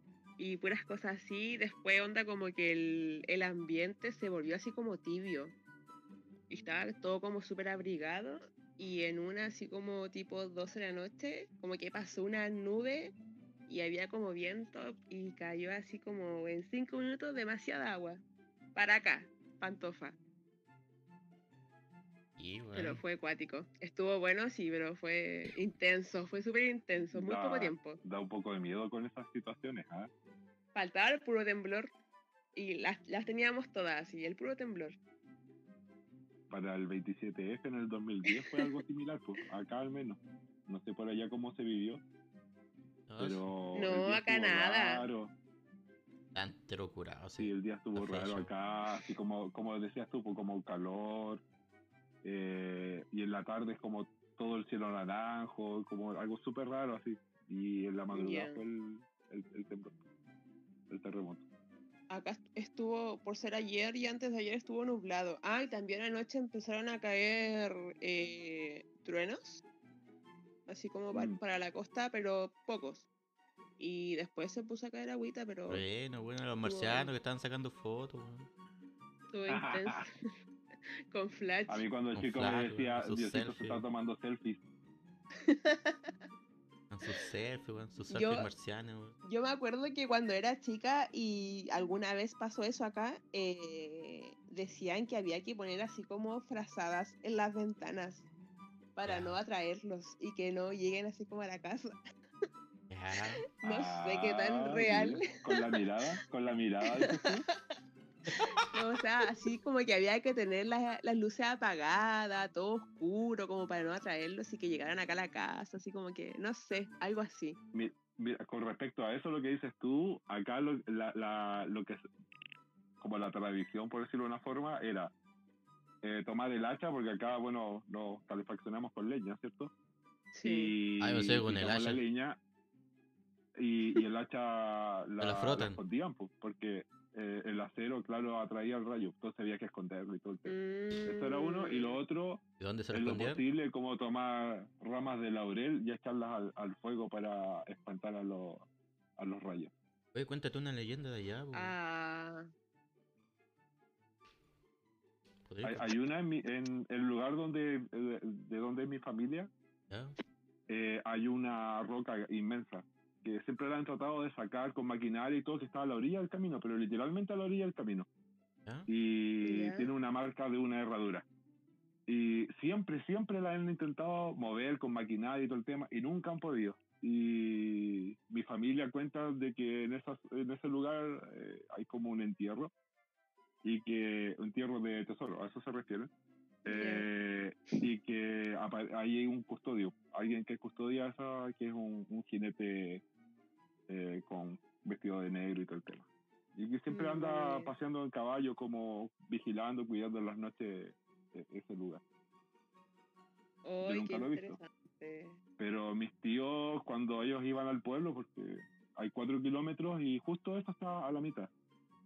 y puras cosas así. Después onda como que el, el ambiente se volvió así como tibio. Y estaba todo como súper abrigado y en una así como tipo 12 de la noche como que pasó una nube y había como viento y cayó así como en 5 minutos demasiada agua. Para acá, pantofa. Y, weón. Pero fue acuático. Estuvo bueno, sí, pero fue intenso, fue súper intenso, muy poco Da- tiempo. Da un poco de miedo con esas situaciones, ¿ah? Faltaba el puro temblor y las, las teníamos todas, y el puro temblor. Para el 27F en el 2010 fue algo similar, pues acá al menos. No sé por allá cómo se vivió, No, pero... el No, día acá estuvo nada. raro. Tan pero curado, Sí, sí. el día estuvo No fue raro eso. acá, así como, como decías tú, pues, como calor, eh, y en la tarde es como todo el cielo naranjo, como algo súper raro así, y en la madrugada Ya. fue el, el, el temblor, el terremoto. Acá est- estuvo, por ser ayer y antes de ayer estuvo nublado. Ah, y también anoche empezaron a caer eh, truenos, así como pa- Mm. para la costa, pero pocos. Y después se puso a caer agüita, pero Bueno, bueno, los marcianos que estaban sacando fotos, weón. estuvo intenso. Con flash. A mí cuando el Con chico flaco, me decía, con sus Diosito selfies". se está tomando selfies, Con sus selfies, weón. Sus Yo- selfies marcianos, weón. Yo me acuerdo que cuando era chica y alguna vez pasó eso acá, eh, decían que había que poner así como frazadas en las ventanas para Ya. no atraerlos y que no lleguen así como a la casa. Ya. No sé qué Ah, tan real. mira, Con la mirada, con la mirada. dices tú. No, o sea, así como que había que tener las, las luces apagadas, todo oscuro, como para no atraerlos y que llegaran acá a la casa, así como que, no sé, algo así. Mi- mira, con respecto a eso, lo que dices tú, acá lo, la, la- lo que es como la tradición, por decirlo de una forma, era eh, tomar el hacha, porque acá, bueno, nos calefaccionamos con leña, ¿cierto? Sí. Y, Ah, yo sé, con y el tomar la hacha. leña y, y el hacha la, la frotan. escondían, pues, porque eh, el acero, claro, atraía el rayo, entonces había que esconderlo y todo el tema. Mm. Eso era uno, y lo otro ¿De dónde se lo en lo escondieron? posible como tomar ramas de laurel y echarlas al, al fuego para espantar a los a los rayos. Oye, cuéntate una leyenda de allá, weón. Ah, Podría- Hay, hay una en, mi- en el lugar donde de, de donde es mi familia, ya. eh, hay una roca inmensa que siempre la han tratado de sacar con maquinaria y todo que estaba a la orilla del camino, pero literalmente a la orilla del camino. ¿Ya? y Ya. tiene una marca de una herradura. Y siempre, siempre la han intentado mover con maquinaria y todo el tema y nunca han podido. Y mi familia cuenta de que en, esas, en ese lugar eh, hay como un entierro y que un entierro de tesoro, a eso se refiere. Eh, y que apa- ahí hay un custodio, alguien que custodia esa, que es un, un jinete eh, con vestido de negro y todo el tema. Y que siempre Mm, anda vale. paseando en caballo, como vigilando, cuidando en las noches eh, ese lugar. hoy qué nunca lo he visto. interesante. Pero mis tíos, cuando ellos iban al pueblo, porque hay cuatro kilómetros y justo esto está a la mitad.